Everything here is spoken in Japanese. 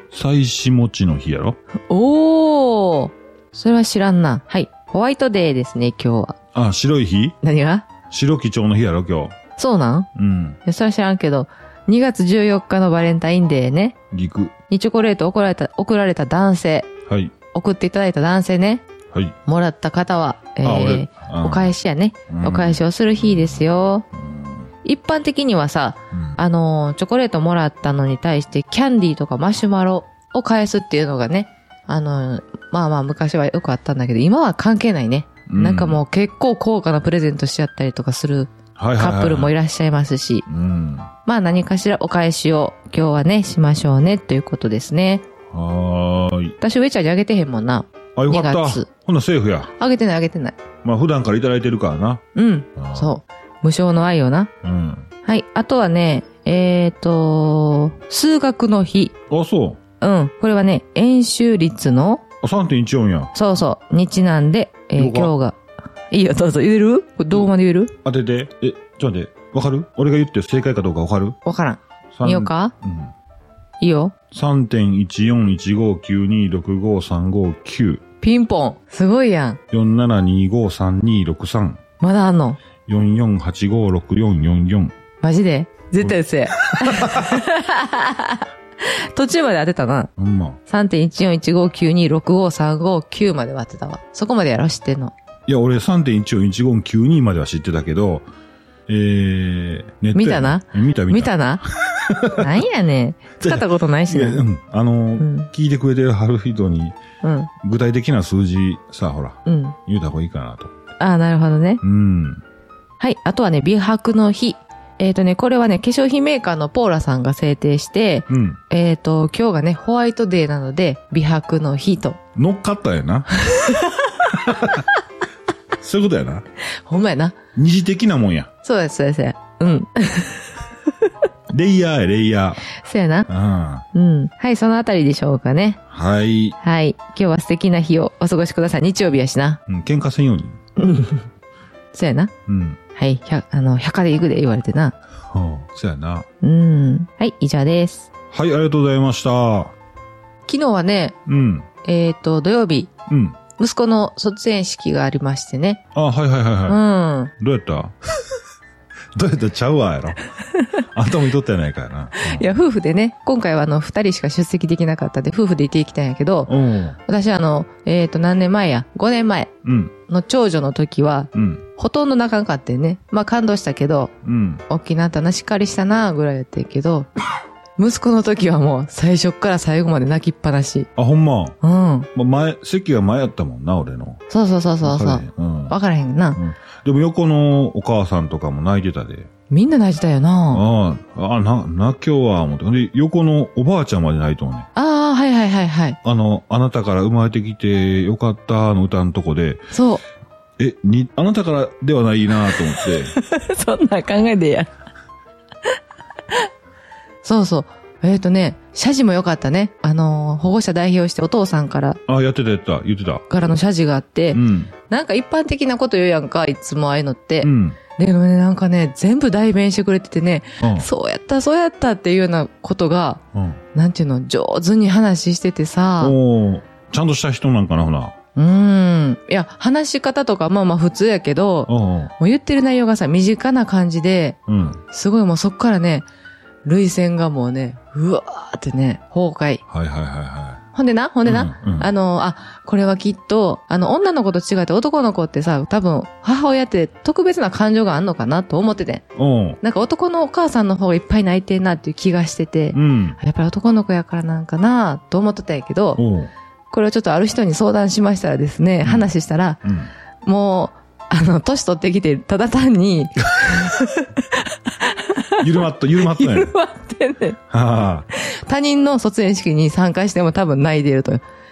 妻子持ちの日やろおー。それは知らんな。はい。ホワイトデーですね、今日は。あ、白い日何が白基調の日やろ今日。そうなんうん。いや、それは知らんけど、2月14日のバレンタインデーね、陸。にチョコレート送られた、送られた男性、はい。送っていただいた男性ね、はい。もらった方は、えあ、ー俺、。あお返しやね、うんお返しをする日ですよ。うん一般的にはさ、うんあのーチョコレートもらったのに対して、キャンディーとかマシュマロを返すっていうのがね、あのーまあまあ昔はよくあったんだけど、今は関係ないね。うんなんかもう結構高価なプレゼントしちゃったりとかするはいはいはいカップルもいらっしゃいますし、うん。まあ何かしらお返しを今日はね、しましょうね、ということですね。はーい。私、ウェちゃんにあげてへんもんな。あ、よかった二月。ほな、セーフや。あげてないあげてない。まあ、普段からいただいてるからな。うん。あーそう。無償の愛よな。うん。はい。あとはね、えっ、と、数学の日。あ、そう。うん。これはね、演習率の、あ、3.14や。そうそう、にちなんで、えー了解今日が。いいよ、どうぞ。言えるこれどこまで言える当てて。え、ちょっと待って。わかる俺が言って正解かどうかわかるわからん。三見ようかうん。いいよ。 3.141592653594725323。ピンポン。すごいやん。まだあんの。 478564444マジで絶対うせえ。 途中まで当てたな。うんま。 3.141592653539まで割ってたわ。そこまでやろ、知ってんの。いや、俺3.141592までは知ってたけど、えー、ネットや見たなえ見た見見た。たななんやねん。使ったことないしいや、うね。ん。あのー、うん聞いてくれてるハルフィドに、うん。具体的な数字、さ、ほら、うん。言うた方がいいかなと。ああ、なるほどね。うん。はい。あとはね、美白の日。えっ、とね、これはね、化粧品メーカーのポーラさんが制定して、うん。えっ、と、今日がね、ホワイトデーなので、美白の日と。乗っかったんやな。 そういうことやな。ほんまやな。二次的なもんや。そうです、そうです。そうですうん。レ イヤーや、レイヤそうやな。ー。うん。はい、そのあたりでしょうかね。うん。はい。はい。今日は素敵な日をお過ごしください。日曜日やしな。うん喧嘩せんように。うんそうやな。うん。はい、百あの、百貨で行くで言われてな。はあ、そやな。うん。はい、以上です。はい、ありがとうございました。昨日はね、うん。えっ、と、土曜日、うん。息子の卒園式がありましてね。あ、はいはいはいはうい。ん。どうやった どうやったちゃうわやろ。あんたもいとったやないかやな。いや、夫婦でね、今回はあの、二人しか出席できなかったんで、夫婦で行ってきたんやけど、うん。うん。私あの、えっ、と、何年前や ?5 年前うん。の長女の時は、うん。ほとんど泣かんかってね。まあ感動したけど、うん。大きなったな、しっかりしたな、ぐらいやった けど、息子の時はもう、最初っから最後まで泣きっぱなし。あ、ほんま。うん。ま前、席が前やったもんな、俺の。そうそうそうそうそわかう。るねうん。わからへんな。でも横のお母さんとかも泣いてたで。みんな泣いてたよな。ああ、あ、な、泣きょうわ、思って。ほんで、横のおばあちゃんまで泣いとんねん。ああ、はいはいはいはい。あの、あなたから生まれてきてよかったの歌のとこで、そう。え、に、あなたからではないなと思 って。 そんなん考えでや。そうそう。えっ、とね、謝辞も良かったね。あのー保護者代表してお父さんから、あ、やってたやってた、言ってた。からの謝辞があって、うん。なんか一般的なこと言うやんか、いつもああいうのって。うん。でもね、なんかね、全部代弁してくれててね、うんそうやった、そうやったっていうようなことが、うん。なんていうの、上手に話しててさ、おーちゃんとした人なんかな、ほな。うーん。いや、話し方とか、まあまあ普通やけど、うん。もう言ってる内容がさ、身近な感じで、うん。すごいもうそっからね、涙腺がもうね、うわーってね、崩壊。はいはいはいはほんでな、ほんでな、うんうんあの、あ、これはきっと、あの、女の子と違って男の子ってさ、多分、母親って特別な感情があんのかなと思ってて。い。うん。なんか男のお母さんの方がいっぱい泣いてんなっていう気がしてて、うん。やっぱり男の子やからなんかなと思ってたんやけど、おうこれをちょっとある人に相談しましたらですね、ん話したら、うん。もう、あの、年取ってきて、ただ単に、ゆるまっと、ゆるまっとやね 緩まってね、は他人の卒園式に参加しても多分泣いてると。